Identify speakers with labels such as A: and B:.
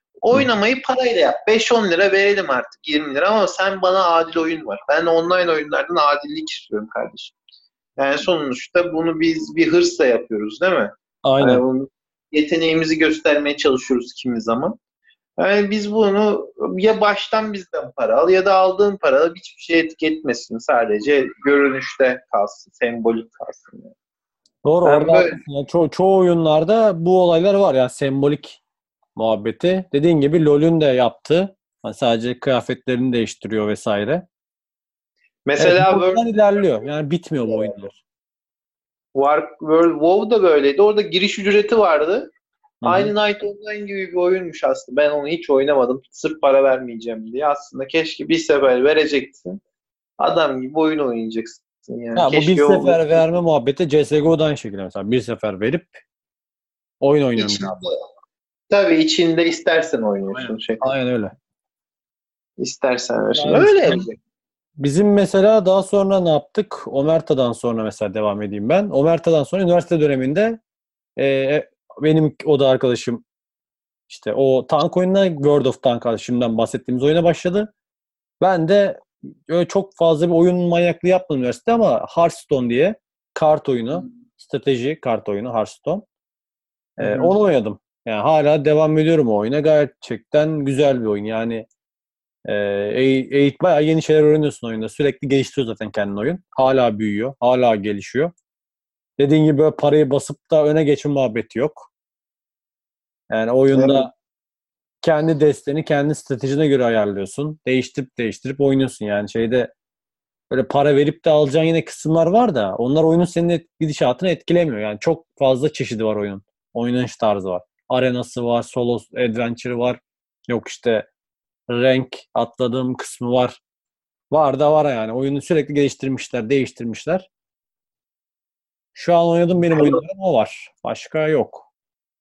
A: Oynamayı parayla yap. 5-10 lira verelim artık 20 lira ama sen bana adil oyun var. Ben online oyunlardan adillik istiyorum kardeşim. Yani sonuçta bunu biz bir hırsla yapıyoruz değil mi?
B: Aynen.
A: Yani yeteneğimizi göstermeye çalışıyoruz kimi zaman. Yani biz bunu ya baştan bizden para al ya da aldığın para hiçbir şey etki etmesin. Sadece görünüşte kalsın, sembolik kalsın. Yani.
B: Doğru.
A: Ben
B: orada
A: böyle-.
B: Yani ço- çoğu oyunlarda bu olaylar var. Yani sembolik muhabbeti. Dediğin gibi LoL'ün de yaptığı. Hani sadece kıyafetlerini değiştiriyor vesaire.
A: Mesela
B: evet,
A: World,
B: ilerliyor. Yani bitmiyor bu oyunlar.
A: War, World WoW da böyleydi. Orada giriş ücreti vardı.
B: Hı hı.
A: Aynı Night Online gibi bir oyunmuş aslında. Ben onu hiç oynamadım. Sırf para vermeyeceğim diye. Aslında keşke bir sefer vereceksin. Adam gibi oyun oynayacaksın. Yani
B: Ya bu bir sefer verme muhabbeti CSGO'da aynı şekilde mesela. Bir sefer verip oyun oynuyorum.
A: İçinde,
B: abi.
A: tabii içinde istersen oynuyorsun. Şey.
B: Aynen öyle.
A: İstersen oynuyorsun.
B: Yani
A: Öyle
B: işte-. Bizim mesela daha sonra ne yaptık? Omerta'dan sonra mesela devam edeyim ben. Omerta'dan sonra üniversite döneminde e, benim o da arkadaşım işte o tank oyununa World of Tank şimdiden bahsettiğimiz oyuna başladı. Ben de öyle çok fazla bir oyun manyaklığı yapmadım üniversitede ama Hearthstone diye kart oyunu, strateji kart oyunu Hearthstone. E,
A: hı.
B: onu oynadım. Yani hala devam ediyorum o oyuna. Gerçekten güzel bir oyun. Yani e, eğ- eğit bayağı yeni şeyler öğreniyorsun oyunda. Sürekli geliştiriyor zaten kendini oyun. Hala büyüyor. Hala gelişiyor. Dediğin gibi böyle parayı basıp da öne geçme muhabbeti yok. Yani oyunda
A: Evet.
B: kendi desteni kendi stratejine göre ayarlıyorsun. Değiştirip değiştirip oynuyorsun yani şeyde böyle para verip de alacağın yine kısımlar var da onlar oyunun senin gidişatını etkilemiyor. Yani çok fazla çeşidi var oyunun. Oynanış tarzı var. Arenası var, solo adventure var. Yok işte rank atladığım kısmı var. Var da var yani. Oyunu sürekli geliştirmişler, değiştirmişler. Şu an oynadığım benim oyunlarım o var. Başka yok.